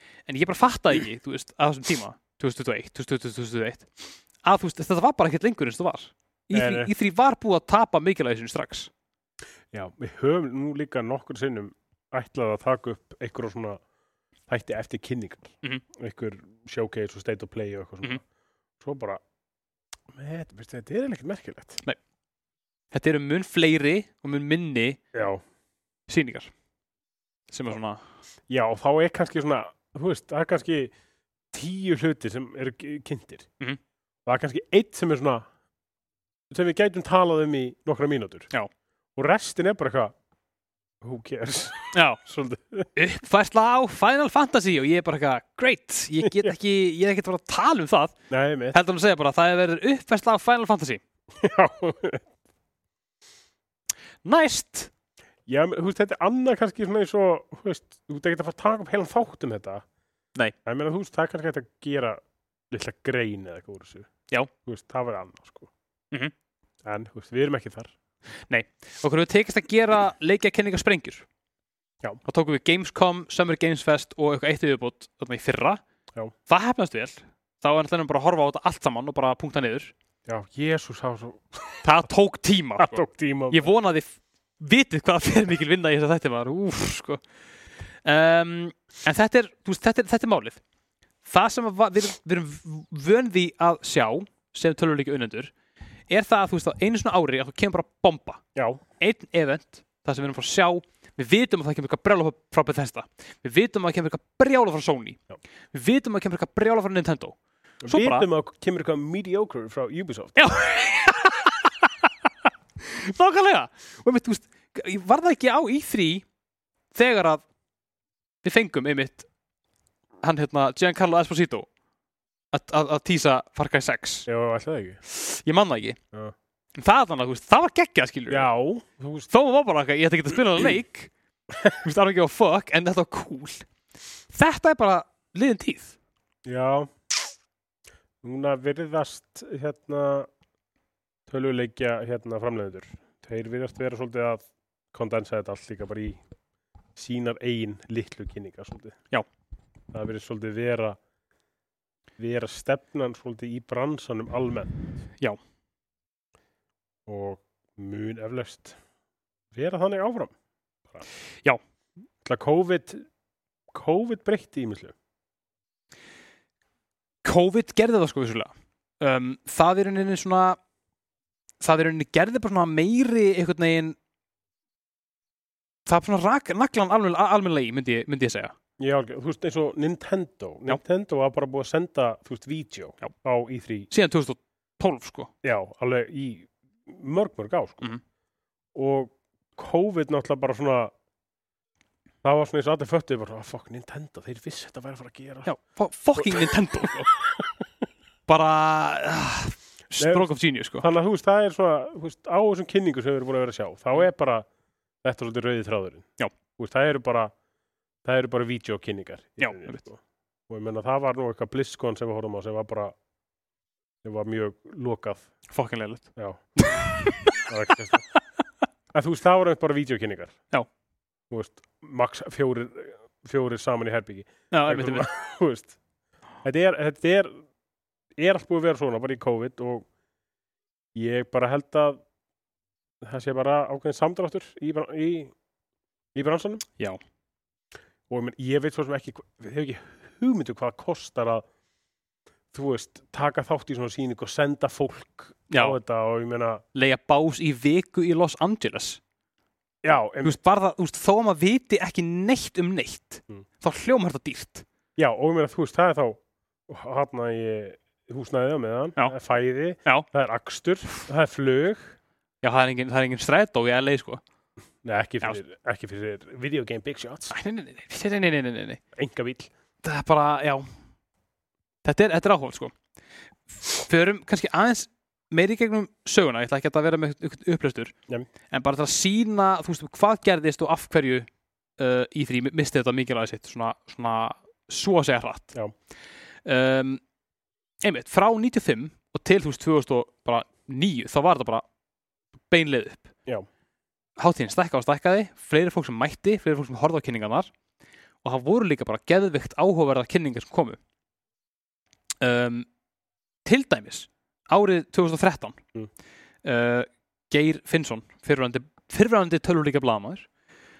En ég bara fattaði ekki, þú veist, að þessum tíma 2021, 2020, 2021 Að þú veist, þetta var bara ekkert lengur eins og það var Í Nei, því, nei. í því var búið að tapa mikilvægi sinu strax við höfum nú líka nokkur sinnum ætlað að taka upp einhverja svona þætti eftir kynningar. Mhm. Einhver showcase og state of play og eitthvað svona. Svo bara, með, þetta, veistu, þetta er eiginlega ekkert merkilegt. Þetta eru mun fleiri og mun minni Já. sýningar sem er svona Já, og þá er kannski svona, þú veist, það er kannski tíu hlutir sem eru k- kynntir. Mhm. Það er kannski eitt sem er svona, sem við gætum talað um í nokkra mínútur. Já. Og restin er bara eitthvað, who cares, Já, svolítið. uppfærsla á Final Fantasy og ég er bara eitthvað, great, ég get ekki ég er ekkert að fara að tala um það Nei, mitt. heldur hann að segja bara að það er verið uppfærsla á Final Fantasy Já, næst já, men þú veist, þetta er annað kannski svona eins og, þú veist, þú veist, ekki að fara að taka upp heilan þátt um þetta. Nei. Það meina, þú veist, það er kannski hægt að gera lilla grein eða eitthvað úr þessu. Já. Þú veist, það verður annað, sko. Mhm. En, þú veist, við erum ekki þar. okkur hefur tekist að gera leikja kynninga sprengjur Já. þá tókum við Gamescom, Summer Games Fest og eitthvað eitt yfirbútt þarna í fyrra Já. það hefnast vel þá er náttúrulega bara að horfa á þetta allt saman og bara punkta niður Já, Jésús, það var svo, það tók tíma það sko. tók tíma. ég vonaði vitið hvað fyrir mikil vinna í þess að þetta var úf, sko. um, en þetta er, þú veist, þetta, er, þetta er málið það sem að va- við, erum- við erum vön því að sjá sem tölvuleiki unnendur er það að þú veist að einu svona ári að þú kemur bara bomba Já, einn event, það sem við erum frá að sjá við vitum að það kemur eitthvað brjála frá Bethesda við vitum að það kemur eitthvað brjála frá Sony Já. við vitum að það kemur eitthvað brjála frá Nintendo Svo Svo bara- Vitum að kemur eitthvað mediocre frá Ubisoft. Nákvæmlega Og einmitt, þú veist, var það ekki á E3 þegar að við fengum einmitt hann hérna Giancarlo Esposito að- að að týsa Far Cry 6 Já, alltaf ekki. Ég man það ekki Já. En Það, er þannig, að, þú veist, það var geggjað skilur Já, þú veist, Þó var bara eitthvað, ég ætti ekki að spila hann leik Þú veist, það var ekki á fuck, en þetta var cool Þetta er bara liðin tíð já. Núna virðast hérna tölvuleikja hérna framleiðendur. Þeir virðast vera svolítið að kondensa þetta allt líka bara í sínar eigin litlu kynningar svolítið. Já. Það virðist svolítið vera vera stefnan svolítið í bransanum almennt. Já. Og mun eflaust vera þannig áfram. Já. Það COVID COVID breytti ímislu COVID gerði það sko vissulega um, það er henni svona það er henni gerði bara svona meiri einhvern veginn það er svona rak, naglan almen, almenlega í myndi, ég- myndi ég segja Já, algjör- þú veist eins og Nintendo Nintendo var bara búið að senda, þú veist, vídeo Já. á E3, síðan 2012 sko já, alveg í mörg, mörg á, sko Mhm. og COVID náttúrulega bara svona það var svona eins og allir föttuði bara, oh, fuck, Nintendo, þeir vissi þetta væri að fara að gera Já, fo- fucking Nintendo sko. bara uh, stroke of genius sko þannig að þú veist, það er svona, þú veist, á þessum kynningu sem við erum búin að vera að sjá, þá er bara þetta er svolítið rauðið þráðurinn Mm. Já. Þú veist, það eru bara, það eru bara vídeokynningar í Já, rauninni, einmitt. sko. og ég menna það var nú eitthvað BlizzCon sem við horfum á sem var bara sem var mjög lokað fucking leiligt já Það var ekki þess að þú veist, það voru bara vídeokynningar Já. þú veist, max fjórir fjórir saman í herbyggi Já, einmitt, einmitt. þú veist þetta er, þetta er er allt búið að vera svona bara í COVID og ég bara held að það sé bara ákveðin samdráttur í, bran- í, í bransanum Já. og ég, menn, ég veit svo sem ekki hva- við hefum ekki hugmyndu hvað það kostar að þú veist, taka þátt í svona sýning og senda fólk Já, á þetta og ég meina leiða bás í viku í Los Angeles já, Þú em, veist, bara það, þú veist, þó að maður viti ekki neitt um neitt Mm. þá hljómar þetta dýrt já, og ég meina þú veist, það er þá hann að ég húsnæðið með hann Já. það er fæði, Já. það er akstur það er flug Já, það er engin, það er engin strætó í LA, sko Nei, ekki Já. fyrir, ekki fyrir video game big shots, Æ, Nei, nei, nei, nei, nei, nei, nei, nei, nei enga bíl Það er bara, já Þetta er, þetta er áhugað, sko Förum kannski aðeins meiri í gegnum söguna Ég ætla ekki að þetta vera með einhvern upplöstur Nei. En bara til að sína, þú veist, hvað gerðist og af hverju uh, í því misti þetta mikilvæði sitt Svona, svona, svo að segja hratt Já. um, Einmitt, frá 95 og til, þú veist, 2009 Þá var þetta bara beinleið upp Já. Hátíðin stækka og stækkaði Fleiri fólk sem mætti, fleiri fólk sem horfði á kynningarnar og það voru líka bara geðvikt áhugaverðar kynningar sem komu um, til dæmis árið 2013 Mm. uh, Geir Finnsson fyrrverandi, fyrrverandi tölvuríka blaðamaður